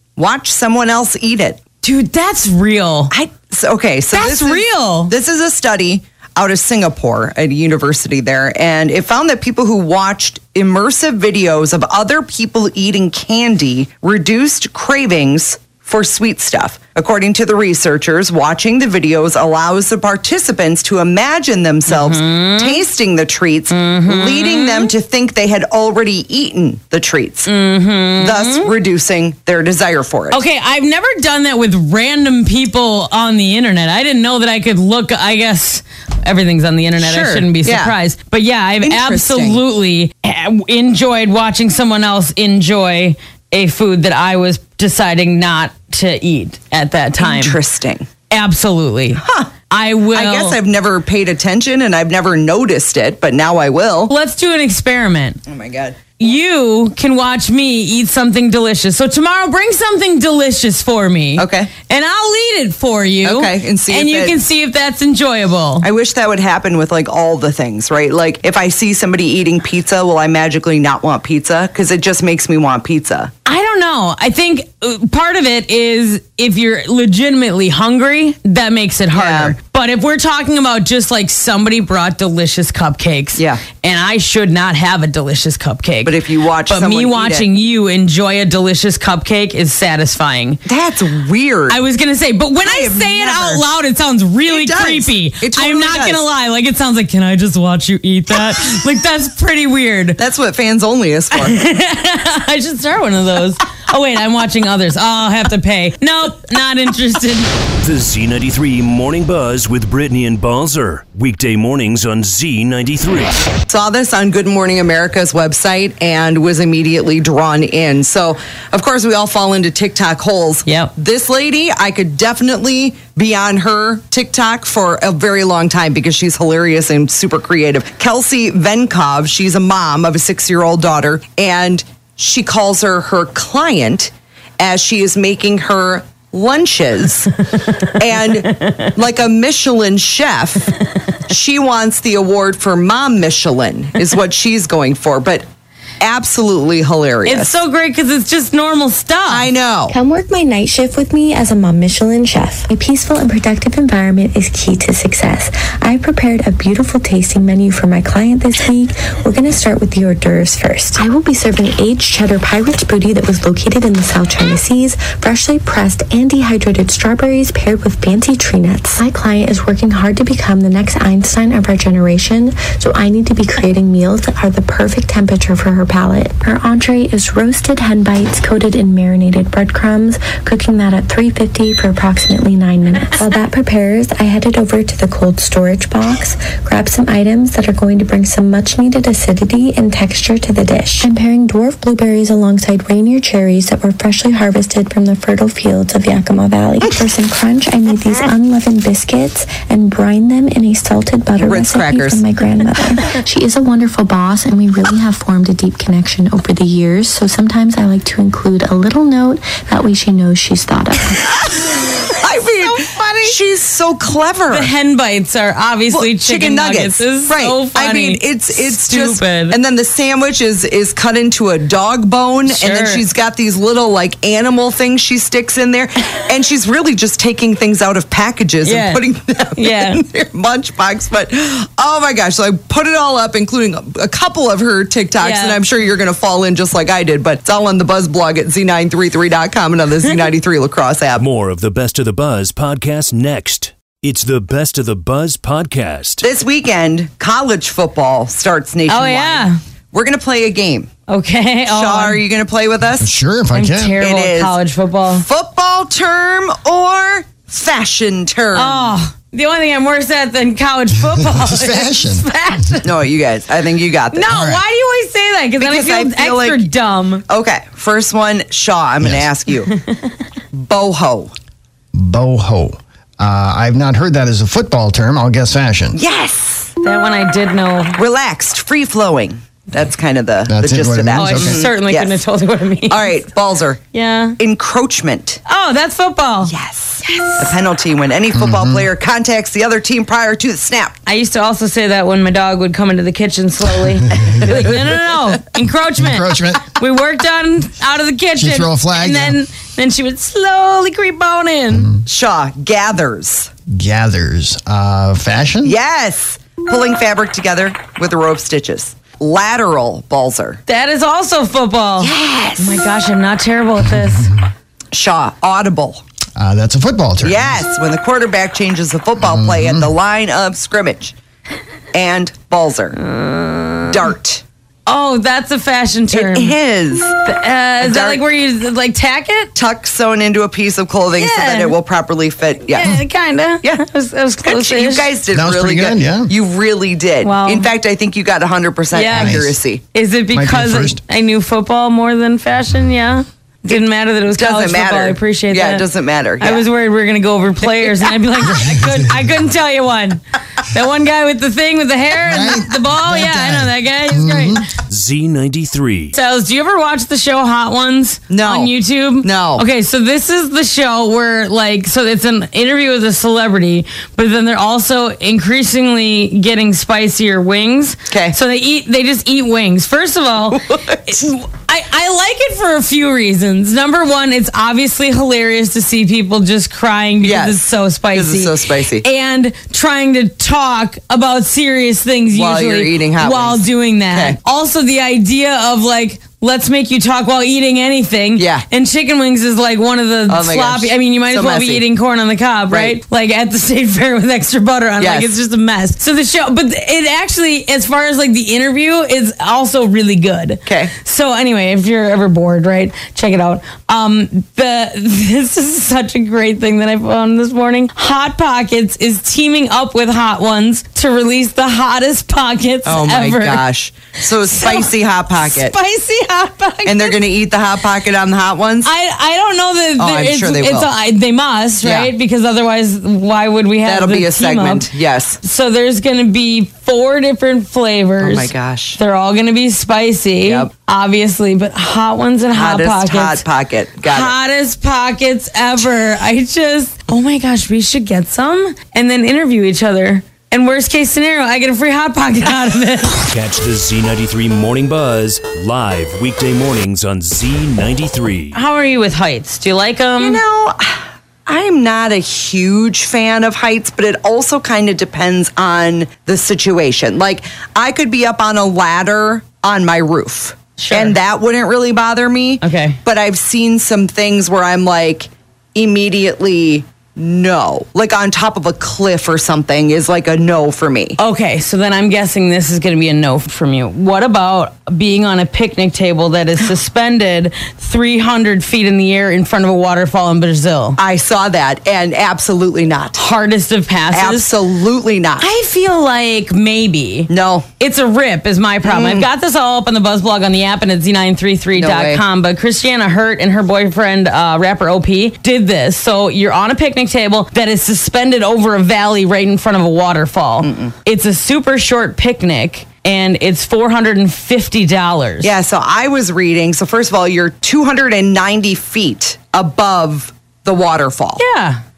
Watch someone else eat it. Dude, that's real. I so- okay, so this That's is- real. This is a study out of Singapore at a university there, and it found that people who watched immersive videos of other people eating candy reduced cravings for sweet stuff. According to the researchers, watching the videos allows the participants to imagine themselves Mm-hmm. tasting the treats, leading them to think they had already eaten the treats, thus reducing their desire for it. Mm-hmm. Okay, I've never done that with random people on the internet. I didn't know that I could look. I guess everything's on the internet. Sure, I shouldn't be yeah. surprised. But yeah, I've Interesting. absolutely eh, enjoyed watching someone else enjoy a food that I was deciding not to eat at that time. Interesting. Absolutely. Huh. I will. I guess I've never paid attention and I've never noticed it, but now I will. Let's do an experiment. Oh my God. you can watch me eat something delicious. So tomorrow, bring something delicious for me. Okay. And I'll eat it for you. Okay, and see And if you it- can see if that's enjoyable. I wish that would happen with like all the things, right? Like if I see somebody eating pizza, will I magically not want pizza? Because it just makes me want pizza. I don't know. I think uh, part of it is if you're legitimately hungry, that makes it harder. But if we're talking about just like somebody brought delicious cupcakes, Yeah. and I should not have a delicious cupcake. But if you watch but someone eat me it- watching you enjoy a delicious cupcake is satisfying. That's weird. I was gonna say, but when I, have say it never- out loud, it sounds really It does. creepy. It totally I'm not does. gonna lie; like it sounds like, can I just watch you eat that? like that's pretty weird. That's what fans only is for. I should start one of those. oh wait, I'm watching others. Oh, I'll have to pay. Nope, not interested. The Z93 Morning Buzz with Brittany and Balzer. Weekday mornings on Z93. Saw this on Good Morning America's website and was immediately drawn in. So, of course, we all fall into TikTok holes. Yep. This lady, I could definitely be on her TikTok for a very long time because she's hilarious and super creative. Kelsey Venkov, she's a mom of a six year old daughter, and she calls her her client as she is making her lunches. and like a Michelin chef, she wants the award for Mom Michelin, is what she's going for. But absolutely hilarious. It's so great because it's just normal stuff. I know. Come work my night shift with me as a Mom Michelin chef. A peaceful and productive environment is key to success. I prepared a beautiful tasting menu for my client this week. We're going to start with the hors d'oeuvres first. I will be serving aged cheddar pirate's booty that was located in the South China Seas, freshly pressed and dehydrated strawberries paired with fancy tree nuts. My client is working hard to become the next Einstein of our generation, so I need to be creating meals that are the perfect temperature for her palate. Her entree is roasted hen bites coated in marinated breadcrumbs, cooking that at 350 for approximately 9 minutes. While that prepares, I headed over to the cold storage box, grabbed some items that are going to bring some much needed acidity and texture to the dish. I'm pairing dwarf blueberries alongside reindeer cherries that were freshly harvested from the fertile fields of Yakima Valley. For some crunch, I made these unleavened biscuits and brine them in a salted butter Ritz recipe crackers. from my grandmother. she is a wonderful boss, and we really have formed a deep connection over the years. So sometimes I like to include a little note that way she knows she's thought of. her. I mean, she's so clever. The hen bites are obviously Well, chicken, nuggets. This is right? so funny. I mean, it's it's stupid. just and then the sandwich is is cut into a dog bone, and then Sure. she's got these little like animal things she sticks in there, and she's really just taking things out of packages Yeah. and putting them Yeah. in their lunchbox. But oh my gosh, so I put it all up, including a couple of her TikToks, Yeah. and I'm sure you're gonna fall in just like I did. But it's all on the Buzz blog at z933.com and on the Z93 Lacrosse app. More of the Best of the Buzz podcast next. It's the Best of the Buzz podcast. This weekend, college football starts nationwide. Oh, yeah. We're going to play a game. okay. Oh, Shaw, are you going to play with us? Sure, if I I'm can. terrible It at is. college football. Football term or fashion term? Oh, the only thing I'm worse at than college football It's is fashion. fashion. No, you guys, I think you got this. No, why do you always say that? Because then I Because feel, I feel extra like- dumb. Okay, first one, Shaw, I'm going to Yes. ask you. boho. Boho. Uh, I've not heard that as a football term. I'll guess fashion. Yes. That one I did know. Relaxed, free flowing. That's kind of the, That's the it, gist what it of that. means? Oh, I Okay. certainly couldn't have told you what it means. All right, Balzer. Yeah. Encroachment. Oh, that's football. Yes. A penalty when any football Mm-hmm. player contacts the other team prior to the snap. I used to also say that when my dog would come into the kitchen slowly. Be like, no, no, no, encroachment. Encroachment. We worked on out of the kitchen. throw a flag, and then then she would slowly creep on in. Shaw gathers. Gathers. Uh, fashion? Yes. Pulling fabric together with a row of stitches. Lateral Balzer. That is also football. Yes. Oh my gosh, I'm not terrible at this. Shaw audible. Uh, that's a football term. Mm-hmm. Yes, when the quarterback changes the football play at the line of scrimmage. And Balzer. Dart. Oh, that's a fashion term. It is. Uh, is that Dart. like where you like tack it? Tuck sewn into a piece of clothing so that Yeah. it will properly fit. Yeah. Yeah, kinda. Yeah. that was, that was close. You guys did That was really pretty good, yeah. You really did. Wow. In fact, I think you got 100% Yeah. Nice. accuracy. Is it be because first. I knew football more than fashion? Yeah. Didn't matter that it was doesn't college football. matter. I appreciate Yeah, that. it doesn't matter. I Yeah. was worried we were gonna go over players, and I'd be like, I couldn't, I couldn't tell you one. That one guy with the thing with the hair and Right? the ball. That yeah, I know that guy. Mm-hmm. guy. He's great. Z93. Tells, do you ever watch the show Hot Ones? No. On YouTube? No. Okay, so this is the show where, like, so it's an interview with a celebrity, but then they're also increasingly getting spicier wings. 'Kay. So they eat, they just eat wings. First of all, it- I, I like it for a few reasons. Number one, it's obviously hilarious to see people just crying because Yes. it's so spicy. Because it's so spicy. And trying to talk about serious things While usually you're eating hot while wings. doing that. Okay. Also, the idea of like, let's make you talk while eating anything. Yeah. And chicken wings is like one of the Oh my sloppy. gosh. I mean, you might So as well messy. be eating corn on the cob, right? Right. Like at the state fair with extra butter on. Yes. Like it's just a mess. So the show, but it actually, as far as like the interview, is also really good. Okay. So anyway, if you're ever bored, right, check it out. Um, the this is such a great thing that I found this morning. Hot Pockets is teaming up with Hot Ones to release the hottest pockets. Oh my ever. gosh. So spicy hot pocket. Spicy hot pocket. and they're going to eat the hot pocket on the hot ones? I, I don't know that Oh, there- I'm it's, sure they it's will. a- I- they must Yeah. right because otherwise why would we have That'll the be a team up? segment. Yes. So there's going to be four different flavors. Oh my gosh. They're all going to be spicy, Yep. obviously, but hot ones and Hottest hot pockets. hot pocket. Got it. Hottest pockets ever. I just, oh my gosh, we should get some and then interview each other. And worst case scenario, I get a free hot pocket out of it. Catch the Z93 Morning Buzz live weekday mornings on Z93. How are you with heights? Do you like them? You know, I'm not a huge fan of heights, but it also kind of depends on the situation. Like, I could be up on a ladder on my roof, Sure. and that wouldn't really bother me. Okay. But I've seen some things where I'm like, immediately, no. Like on top of a cliff or something is like a no for me. Okay, so then I'm guessing this is going to be a no from you. What about being on a picnic table that is suspended 300 feet in the air in front of a waterfall in Brazil? I saw that, and absolutely not. Hardest of passes. Absolutely not. I feel like maybe. no. It's a rip, is my problem. Mm. I've got this all up on the Buzz blog on the app and at z933.com. but Christiana Hurt and her boyfriend, uh, rapper OP, did this. So you're on a picnic table that is suspended over a valley right in front of a waterfall. It's a super short picnic and it's $450. Yeah, so I was reading. So first of all, you're 290 feet above the waterfall. Yeah.